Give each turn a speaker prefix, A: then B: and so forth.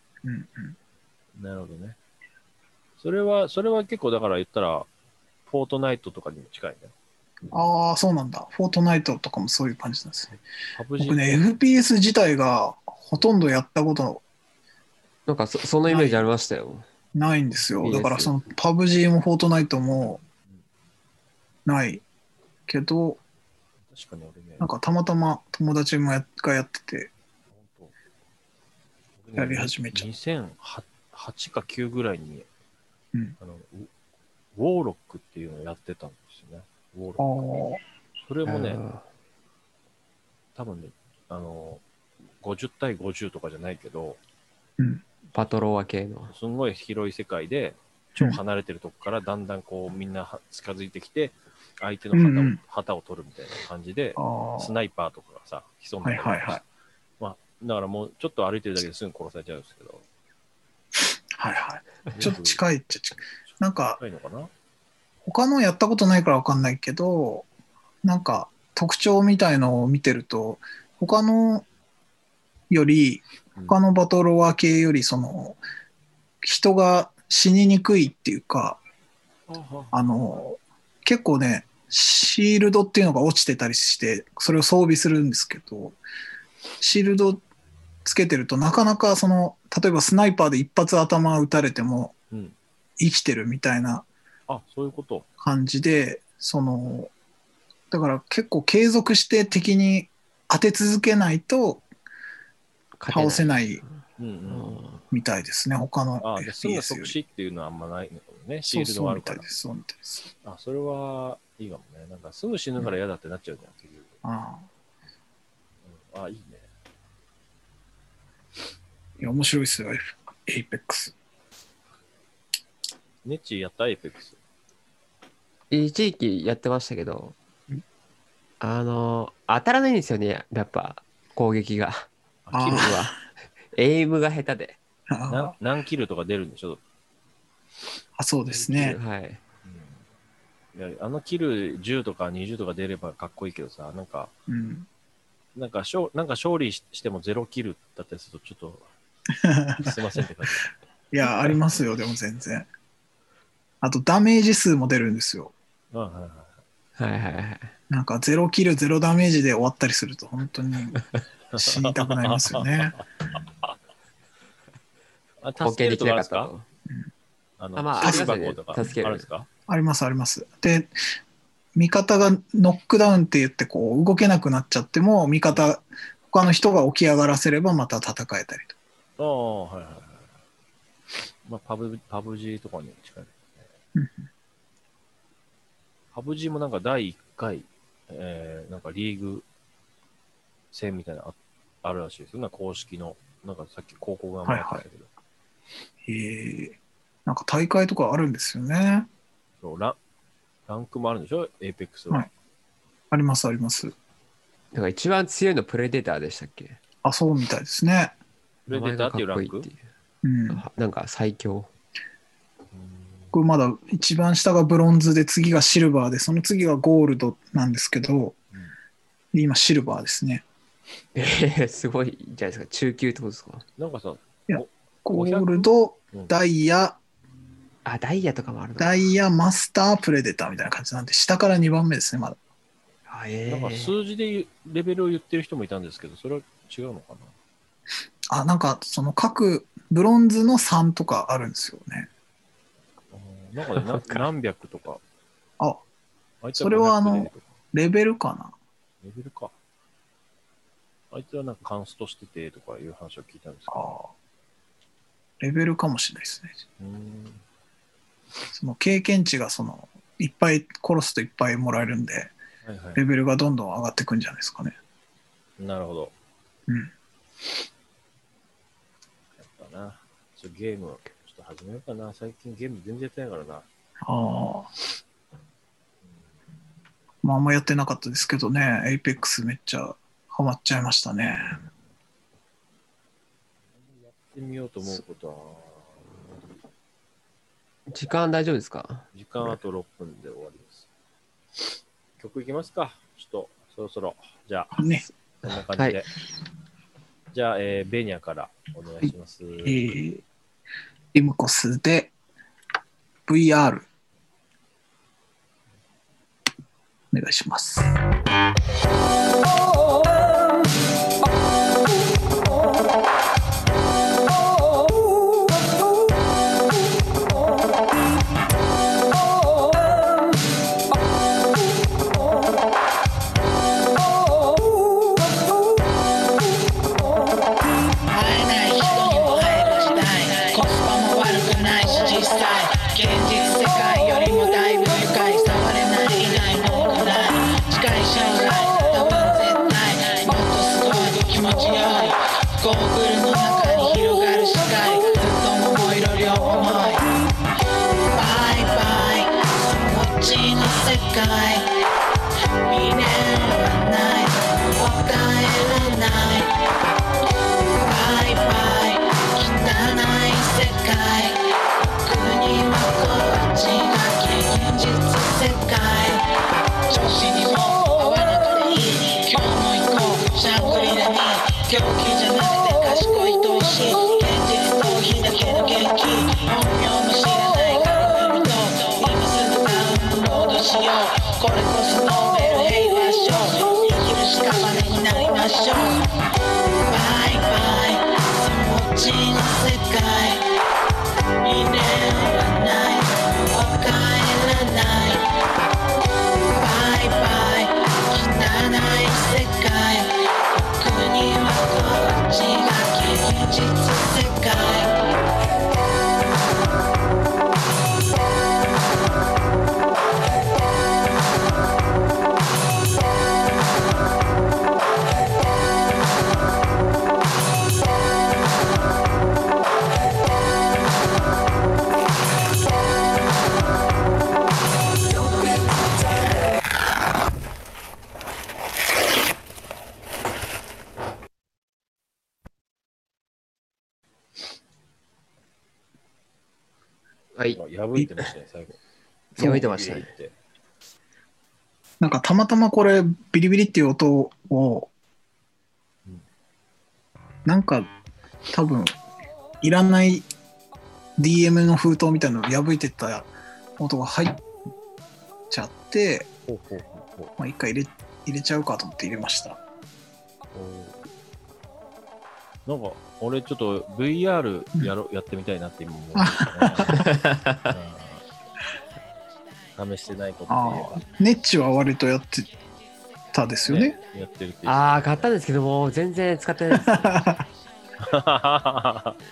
A: うんうん。
B: なるほどね。それは、それは結構だから言ったら、フォートナイトとかにも近いね。
A: ああ、そうなんだ。フォートナイトとかもそういう感じなんですね。
B: パブジ
A: 僕ね、FPS 自体がほとんどやったこと
C: なんかそ、そのイメージありましたよ。
A: ないんで
C: い
A: すよ。
C: いです
A: だ
C: よ
A: からその PUBG も Fortnite もないけど、
B: 確かに俺ね、
A: なんかたまたま友達もやがやってて、
B: 本当
A: やり始めちゃう
B: 2008か9ぐらいに、
A: うん
B: あのウウォーロックっていうのをやってたんですよね。ウォー
A: あ
B: ロック。それ
C: で
B: もね、多分ね、あの、50対50とかじゃないけど、
C: パトロワ系の。
B: すんごい広い世界で、超離れてるとこからだんだんこうみんなは近づいてきて、相手の旗を,、
A: うんうん
B: 旗を取るみたいな感じで
A: あ、ー
B: スナイパーとかがさ、潜んでたりとか
A: はいはいはい
B: まあ、だからもうちょっと歩いてるだけですぐ殺されちゃうんですけど、
A: はいはい。ちょっと
B: い。
A: 近いっちゃ近い。なんか、
B: 近いのかな
A: 他のやったことないからわかんないけど、なんか特徴みたいのを見てると、他のより、
B: うん
A: 他のバトロワ系より、その、人が死ににくいっていうか、あの、結構ね、シールドっていうのが落ちてたりして、それを装備するんですけど、シールドつけてるとなかなかその、例えばスナイパーで一発頭撃たれても
B: うん。
A: 生きてるみたいな
B: あ、そういうこと。
A: 感じで、その、だから結構継続して敵に当て続けないと倒せ
C: い。
A: ない
B: うんう。
C: うんん
A: みたいですね、他の
B: あ、で、すぐ
A: FPS よ
B: 即
A: り。
B: 死っていうのはあんまないのかもね。シ
A: そ
B: ー
A: う
B: ル
A: そ
B: ドが
A: う
B: あ
A: み
B: る
A: た
B: か
A: い
B: ら
A: で。す、そうみたいです。
B: あ、それはいいかもね。なんかすぐ死ぬから嫌だってなっちゃうじゃん、結局。
A: ああ
B: うんあ、いいね。
A: いや、面白いですよ、F- Apex。
B: ネッチやったエイペックス。
C: 一時期やってましたけど
A: うん、
C: あの、当たらないんですよね、やっぱ、攻撃が。
B: あキル
C: 僕は。 エイムが下手で。
A: あ
B: な何キルとか出るんでしょ、
A: あそうですね。
C: はい。
B: いやあのキル10とか20とか出ればかっこいいけどさ、なんか、
A: うん。
B: なんか勝なんか勝利ししてもゼロキルだったりすると、ちょっと、すいませんって 感じ。
A: いや、ありますよ、でも全然。あと、ダメージ数も出るんですよ。
B: うんはいはい
C: はいはいはい。
A: なんか、ゼロキル、ゼロダメージで終わったりすると、本当に死にたくなりますよね。
B: あ、
C: 貢
B: 助
C: 献
B: け
C: で
B: る
C: き
B: とか
C: な
B: あるん
C: か
B: で
C: っ
B: す
C: た
B: かあの、助け
C: と。あまあありますよね
B: 箱とか、あ
C: 助ける
B: るんですか
A: あります、あります。で、味方がノックダウンって言って、こう、動けなくなっちゃっても、味方、他の人が起き上がらせれば、また戦えたりと。
B: ああ、はいはいはい。まあ、パブ、パブ G とかに近いです
A: う
B: ね
A: ん。
B: パブ G もなんか第1回、えー、なんかリーグ戦みたいなのああるらしいですよ。なんか公式の、なんかさっき高校が回ってたけど、
A: へえなんか大会とかあるんですよね。
B: そうランランクもあるんでしょエイペックスは。
A: はいあります、あります。
C: なんか一番強いのプレデターでしたっけ
A: あ、そうみたいですね。
B: プレデターっていうランク
C: 名前がかっこいいっていう
A: うん。
C: なんか最強。
B: うん
A: 僕まだ一番下がブロンズで次がシルバーでその次がゴールドなんですけど、今シルバーですね
C: えー、すごいじゃないですか。中級ってことですか。
B: なんかさ、
A: ゴ
B: 500
A: ールド
B: うん
A: ダイヤ
C: あ、ダイヤとかもあるのか
A: ダイヤマスタープレデターみたいな感じなんで下から2番目ですねまだ
C: あえ
B: なんか
C: ー、
B: 数字で言うレベルを言ってる人もいたんですけど、それは違うのかな
A: あなんかその各ブロンズの3とかあるんですよね
B: うんなんかね、
C: なん
B: な
C: か
B: 何百とか。
A: あ
B: あいつ
A: それはあの
B: 500でとか
A: レベルかな
B: レベルか。あいつはなんかカンストしててとかいう話を聞いたんですけど。
A: あレベルかもしれないですね
B: うーん
A: その経験値がそのいっぱい殺すといっぱいもらえるんで
B: はいは
A: レベルがどんどん上がってくんじゃないですかね
B: い。なるほど。
A: うん
B: やっぱな。ちょゲーム、ちょっと始めようかな。最近ゲーム全然やってないからな。
A: ああまあ、あんまやってなかったですけどね、エイペックスめっちゃハマっちゃいましたね。
B: やってみようと思うことは、
C: 時間大丈夫ですか
B: 時間あと6分で終わりです。曲いきますか。ちょっと、そろそろ。じゃあ、
A: ね、
B: こんな感じで。じゃあ、えーベニャからお願いします。
A: えー、リムコスで VR お願いします。
D: 会えない人にも会える時代コスパも悪くないし実際現実世界よりもだいぶ深い触れない以外のものない近い将来多分絶対もっとすごい気持ちよいゴーグルの中に広がる視界ずっと桃色両思いバイバイそのうちの世界未練はない答えらないバイバイ汚い世界僕にはこっちが現実世界調子にも合わなくていい今日も行こうシャングリラに狂気じゃなくて賢いとしい現実逃避だけの元気本名も知らないから海と今すぐダウンロードしようこれこそノーベル平和賞生きる屍になりましょうバイバイそのうちの世界未練はないお帰らないバイバイ汚い世界僕にはこっちが現実世界「バイバイそのうちの世界」
C: はい。
B: 破いてましたね、最後。
A: そう
C: 破いてましたね。
B: ね。
A: なんかたまたまこれビリビリっていう音を
B: うん
A: なんか多分いらない DM の封筒みたいなのを破いてった音が入っちゃって、
B: ほうほうほうほう
A: まあ、一回入れ入れちゃうかと思って入れました。
B: なんか、俺ちょっと VR やろ、やってみたいなって今思うんですよねうん試してないことって言え
A: ああ、ネッチは割とやってたです
B: ば
A: よ ね。
B: やってるっていう
C: ああ、買ったんですけども、全然使ってないです。
B: は